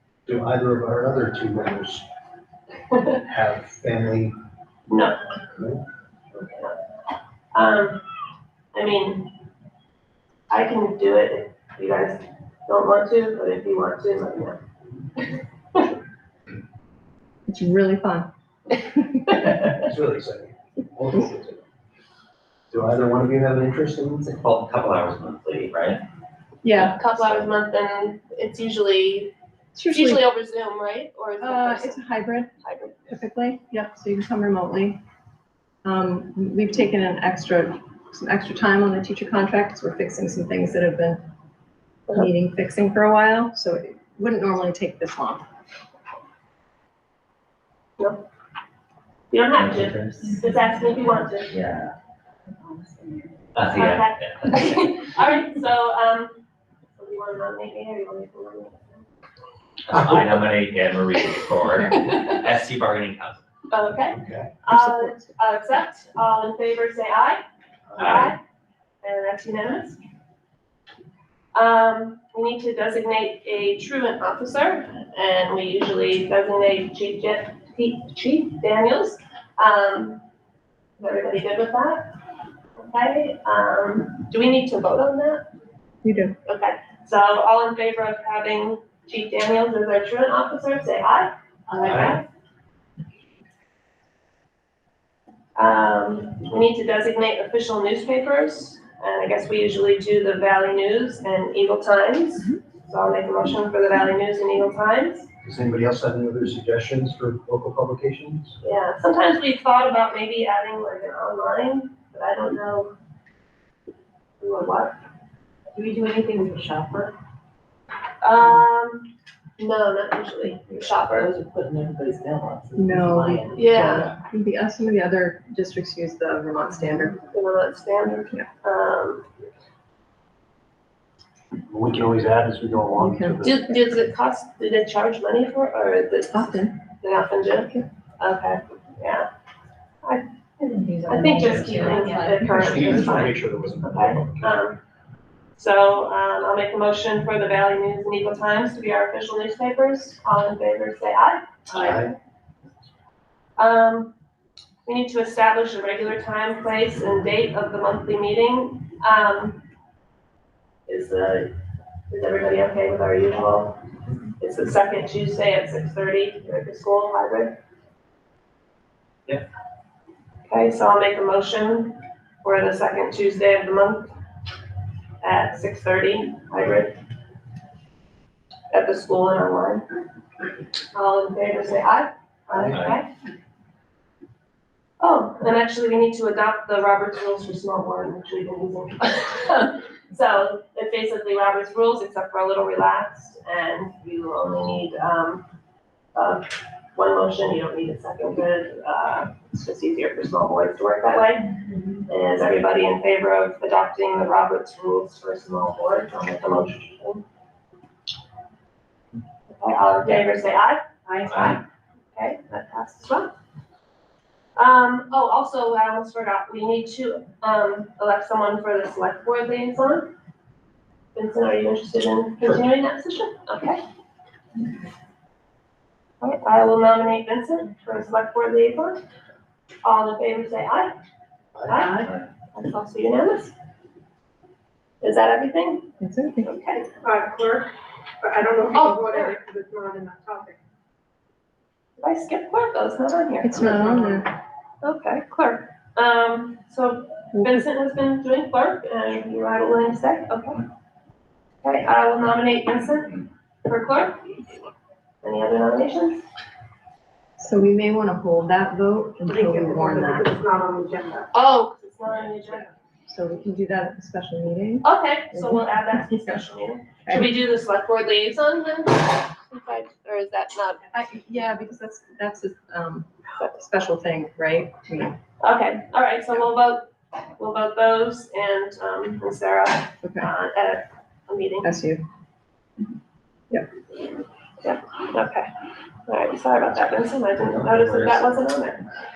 Do either of our other two members have family? No. No? Um, I mean, I can do it if you guys don't want to, but if you want to, let me know. It's really fun. It's really exciting. Both of us. Do either one of you have an interest in It's like a couple hours monthly, right? Yeah, A Couple hours a month and it's usually, it's it's usually, usually over Zoom, right? Or is it uh, person? it's a hybrid hybrid? typically, yep, so you can come remotely. Um, we've taken an extra, some extra time on the teacher contracts, we're fixing some things that have been Uh-huh. needing fixing for a while, so it wouldn't normally take this long. You don't have to, Interest? just ask me if you want to. Yeah. Uh, yeah. Okay. All right, so, um, do you want to nominate me or you want me to nominate? you? I nominate Anne Marie for SC bargaining council. Okay, Okay. uh, I'll accept, all in favor, say aye. Aye. And that's unanimous. Um, we need to designate a truant officer, and we usually designate Chief Jeff, Chief Daniels. Um, is everybody good with that? Okay, um, do we need to vote on that? You do. Okay, so all in favor of having Chief Daniels as our truant officer, say aye. Aye. Um, we need to designate official newspapers, and I guess we usually do the Valley News and Eagle Times. So I'll make a motion for the Valley News and Eagle Times. Does anybody else have any other suggestions for local publications? Yeah, sometimes we thought about maybe adding like an online, but I don't know. who or what? Do we do anything with the shopper? Um, no, not usually, shoppers. Those are put in everybody's mailboxes. No. My end. Yeah. The, uh, some of the other districts use the Vermont Standard. the Vermont Standard. Yeah. Um, We can always add as we go along. to Okay. the- do, does it cost, do they charge money for, it, or is it Often, they often do? Okay, yeah, I think just keeping it the current Steve, is just want to fine. make sure there wasn't. Um, so, um, I'll make a motion for the Valley News and Eagle Times to be our official newspapers, all in favor, say aye. Aye. Um, we need to establish a regular time, place, and date of the monthly meeting, um, is the, is everybody okay with our usual? It's the second Tuesday at six thirty, here at the school library. Yep. Okay, so I'll make a motion for the second Tuesday of the month at six thirty, hybrid. At the school and online. All in favor, say aye. Aye. Aye. Oh, and actually, we need to adopt the Robert's rules for small board, which we've been using. So it's basically Robert's rules, except for a little relaxed, and you only need, um, uh, one motion, you don't need a second, but, uh, it's just easier for small boards to work that way. Is everybody in favor of adopting the Roberts rules for small boards? I'll make a motion. Okay, all in favor, say aye. Aye. Aye. Okay, that passes as well. Um, oh, also, I almost forgot, we need to, um, elect someone for the select board liaison. Vincent, are you interested in Sure. continuing that position? Okay. All right, I will nominate Vincent for select board liaison. All in favor, say aye. Aye. That's also unanimous. Is that everything? it's okay. Okay. uh, clerk, but I don't know if Oh, you voted it because it's not in that topic. Did I skip clerk? Oh, it's not on here. It's not on there. Okay, clerk. Um, so Vincent has been doing clerk and you are willing to say, okay. Okay, I will nominate Vincent for clerk. Any other nominations? So we may want to hold that vote I until think we it's warn that. because it's not on the agenda. Oh, 'cause it's not on the agenda. So we can do that at the special meeting. Okay, so we'll add that to the special meeting. Should we do the select board liaison then? Okay, Or is that not I, yeah, because that's, that's a, um, a special thing, right? We- Okay, all right, so we'll vote, we'll vote those and, um, and Sarah, Okay, uh, at a meeting. that's you. Okay, all right, sorry about that, Vincent, I didn't notice that that wasn't on there.